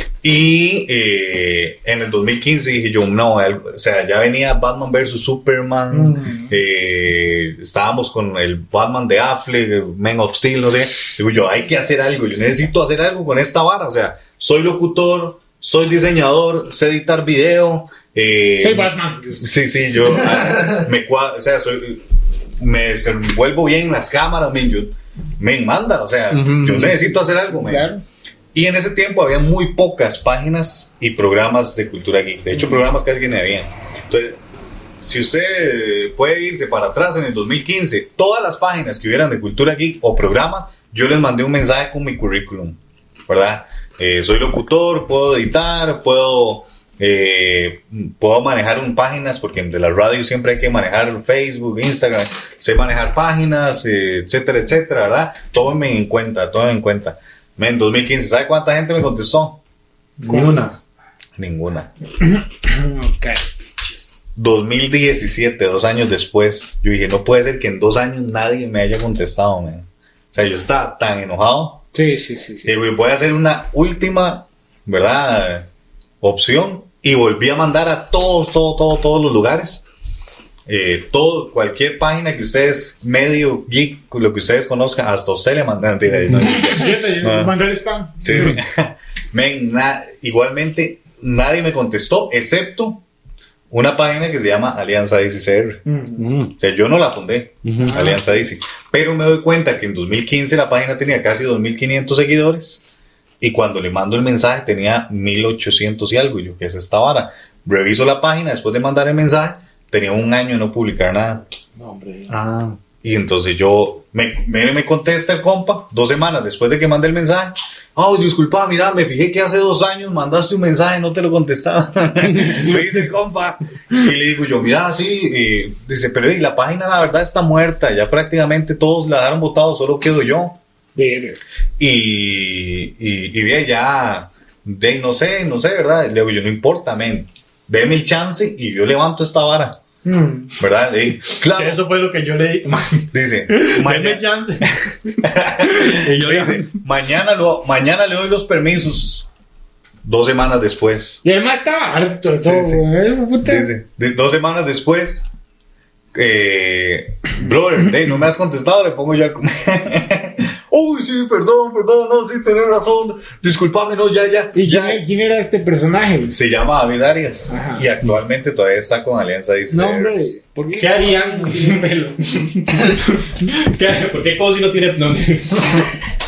Y eh, en el 2015 dije yo, no, algo- o sea, ya venía Batman vs. Superman, Mm. eh, estábamos con el Batman de Affleck, Man of Steel, no sé. Digo yo, hay que hacer algo, yo necesito hacer algo con esta vara, o sea, soy locutor, soy diseñador, sé editar video. eh, Soy Batman. pues, Sí, sí, yo ah, me cua- o sea, soy, me desenvuelvo bien en las cámaras, men, yo, me manda, o sea, yo necesito hacer algo, men. Claro. Y en ese tiempo había muy pocas páginas y programas de cultura geek. De hecho, programas casi que no habían. Entonces, si usted eh, puede irse para atrás en el 2015, todas las páginas que hubieran de cultura geek o programa, yo les mandé un mensaje con mi currículum, ¿verdad? Eh, soy locutor, puedo editar, puedo, eh, puedo manejar un páginas, porque de la radio siempre hay que manejar Facebook, Instagram, sé manejar páginas, eh, etcétera, etcétera, ¿verdad? Tómenme en cuenta, tómenme en cuenta. En 2015, ¿sabe cuánta gente me contestó? Ni una. Ninguna. Mm, Ok. 2017, dos años después, yo dije, no puede ser que en dos años nadie me haya contestado, man. O sea, yo estaba tan enojado. Sí, sí, sí. sí. Digo, "Y voy a hacer una última, ¿verdad? Opción. Y volví a mandar a todos, todos, todos, todos los lugares. Eh, todo, cualquier página que ustedes, medio geek, lo que ustedes conozcan, hasta usted le mandé. mentira, no, no sé. Es cierto, yo Ah. mandé el spam. Sí. Men, na- igualmente, nadie me contestó, excepto una página que se llama Alianza DCCR. Mm. O sea, yo no la fundé, Alianza DC. Pero me doy cuenta que en 2015 la página tenía casi 2.500 seguidores. Y cuando le mando el mensaje tenía 1.800 y algo. Y yo, ¿qué es esta vara? Reviso la página después de mandar el mensaje. Tenía un año de no publicar nada. No, hombre. Ah. Y entonces yo, me, me, me contesta el compa, dos semanas después de que mandé el mensaje. Oh, disculpa, mira, me fijé que hace dos años mandaste un mensaje, no te lo contestaba. me dice el compa. Y le digo yo, mira, sí. eh, dice, pero y la página la verdad está muerta, ya prácticamente todos la dejaron votado, solo quedo yo. Verga. Y, y, y de allá, de no sé, no sé, ¿verdad? Le digo yo, no importa, men, deme el chance y yo levanto esta vara, Mm. ¿verdad? Le dije, claro, Eso fue lo que yo le dije. dice, Denme mañana- chance. y yo le dije, Mañana, lo, mañana le doy los permisos. Dos semanas después. Y además estaba harto de Sí, todo, sí. güey. Puta. Dice, de- dos semanas después. eh, brother, hey, no me has contestado, le pongo ya como. Uy, sí, perdón, perdón, no, sí, tenés razón. Disculpame, no, ya, ya. ¿Y ya. quién, quién era este personaje? Se llama David Arias. Ajá. Y actualmente todavía está con Alianza Dice. No, hombre. ¿Por ¿Qué harían? No tiene pelo. ¿qué? ¿por qué Cosi no tiene.? No,